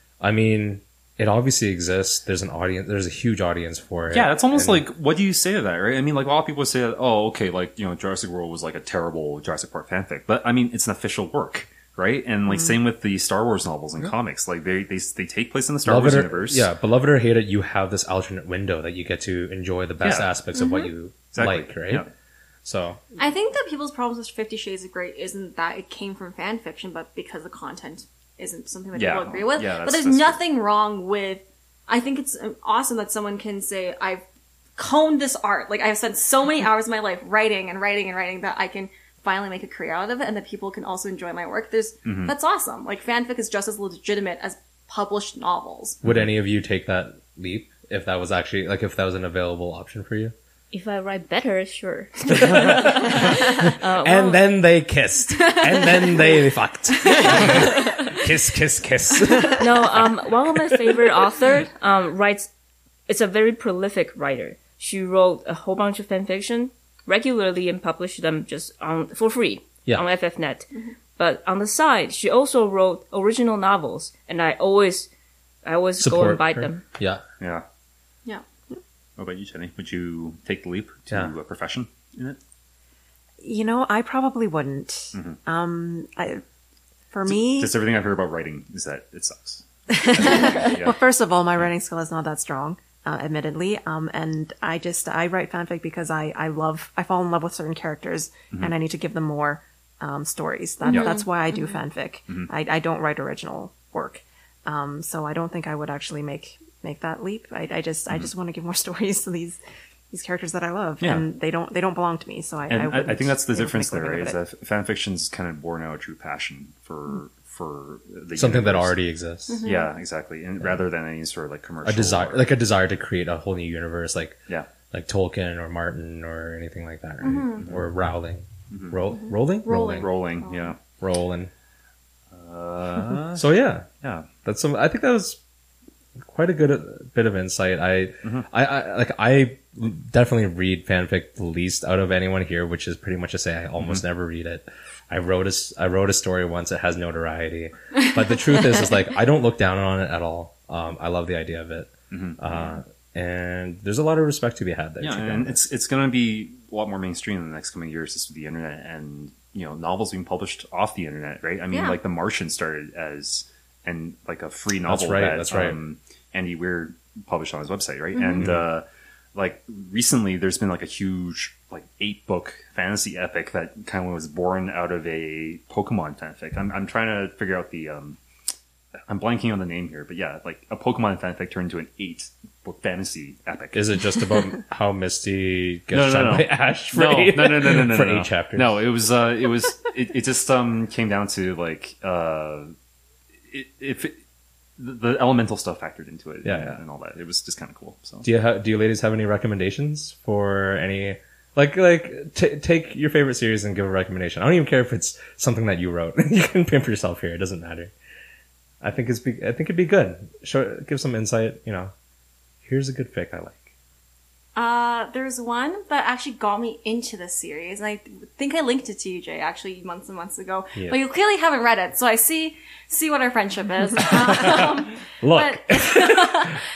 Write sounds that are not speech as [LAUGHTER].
I mean, it obviously exists. There's an audience. There's a huge audience for it. Yeah, it's almost And- like what do you say to that, right? I mean, like a lot of people say, that, "Oh, okay, like you know, Jurassic World was like a terrible Jurassic Park fanfic," but I mean, it's an official work, right? And Mm-hmm. like same with the Star Wars novels and comics, like they they they take place in the Star Love Wars it or- universe. yeah, but love it or hate it, you have this alternate window that you get to enjoy the best Yeah. Mm-hmm. aspects of what you Exactly. like, right? Yeah. So I think that people's problems with Fifty Shades of Grey isn't that it came from fan fiction, but because the content isn't something that Yeah. people agree with. Yeah, but that's- there's that's true. nothing wrong with. I think it's um, awesome that someone can say, "I've coned this art. Like I've spent so [LAUGHS] many hours of my life writing and writing and writing that I can." finally make a career out of it and that people can also enjoy my work there's Mm-hmm. that's awesome like fanfic is just as legitimate as published novels Mm-hmm. would any of you take that leap if that was actually like if that was an available option for you? If I write better, sure. And then they kissed. And then they fucked. kiss, kiss, kiss. no, um, one of my favorite authors um, writes. It's a very prolific writer. She wrote a whole bunch of fan fiction regularly and published them just on for free Yeah. on FFNet. But on the side, she also wrote original novels, and I always, I always go and buy her. them. Yeah. yeah. yeah What about you, Jenny? Would you take the leap to Yeah. a profession in it? You know, I probably wouldn't. Um, I, for me, Just everything I've heard about writing is that it sucks. well, first of all, my writing skill is not that strong, uh, admittedly. Um, and I just I write fanfic because I I love I fall in love with certain characters Mm-hmm. and I need to give them more um, stories. That, That's why I do fanfic. Mm-hmm. I, I don't write original work, um, so I don't think I would actually make make that leap. I, I just I just want to give more [LAUGHS] stories to these. These characters that I love, Mm-hmm. Yeah. and they don't—they don't belong to me. So I, And I, I wouldn't think that's the be able to difference make there, a living right? with Is it. that fan fiction's kind of born out a true passion for for the Something that universe. already exists. yeah, exactly, and rather than any sort of like commercial Mm-hmm. A desire, or- like a desire to create a whole new universe, like yeah. like Tolkien or Martin or anything like that, right? Or Rowling, Ro- Rolling, Rolling. Rolling, yeah. Rolling. Uh, So yeah, yeah. that's some. I think that was quite a good bit of insight. I, Mm-hmm. I, I, like, I definitely read fanfic the least out of anyone here, which is pretty much to say I almost Mm-hmm. never read it. I wrote a, s- I wrote a story once. It has notoriety, but the truth is, is like I don't look down on it at all. Um, I love the idea of it, mm-hmm, uh, and there's a lot of respect to be had there. Yeah, too. and it's it's going to be a lot more mainstream in the next coming years just with the internet and you know novels being published off the internet, right? I mean, Yeah. like The Martian started as and like a free novel. That's right, That, that's right. Um, Andy Weir published on his website, right? And uh, like recently, there's been like a huge like eight book fantasy epic that kind of was born out of a Pokemon fanfic. I'm I'm trying to figure out the um. I'm blanking on the name here, but yeah, like a Pokemon fanfic turned into an eight book fantasy epic. Is it just [LAUGHS] about how Misty gets No, no, shot no. by Ash [LAUGHS] for no, eight, no, no, no, no, [LAUGHS] no, for no, no. eight chapters? No, it was, uh, it was, it, it just um came down to like, uh, it, if it, the, the elemental stuff factored into it, Yeah, and, yeah. and all that, it was just kind of cool. So Do you ha- do you ladies have any recommendations for any like like t- take your favorite series and give a recommendation? I don't even care if it's something that you wrote. [LAUGHS] you can pimp yourself here; it doesn't matter. I think it's be- I think it'd be good. Show give some insight. You know, here's a good fic I like. Uh, there's one that actually got me into this series, and I think I linked it to you, Jay, actually months and months ago. Yeah. But you clearly haven't read it, so I see see what our friendship is. um, Look, but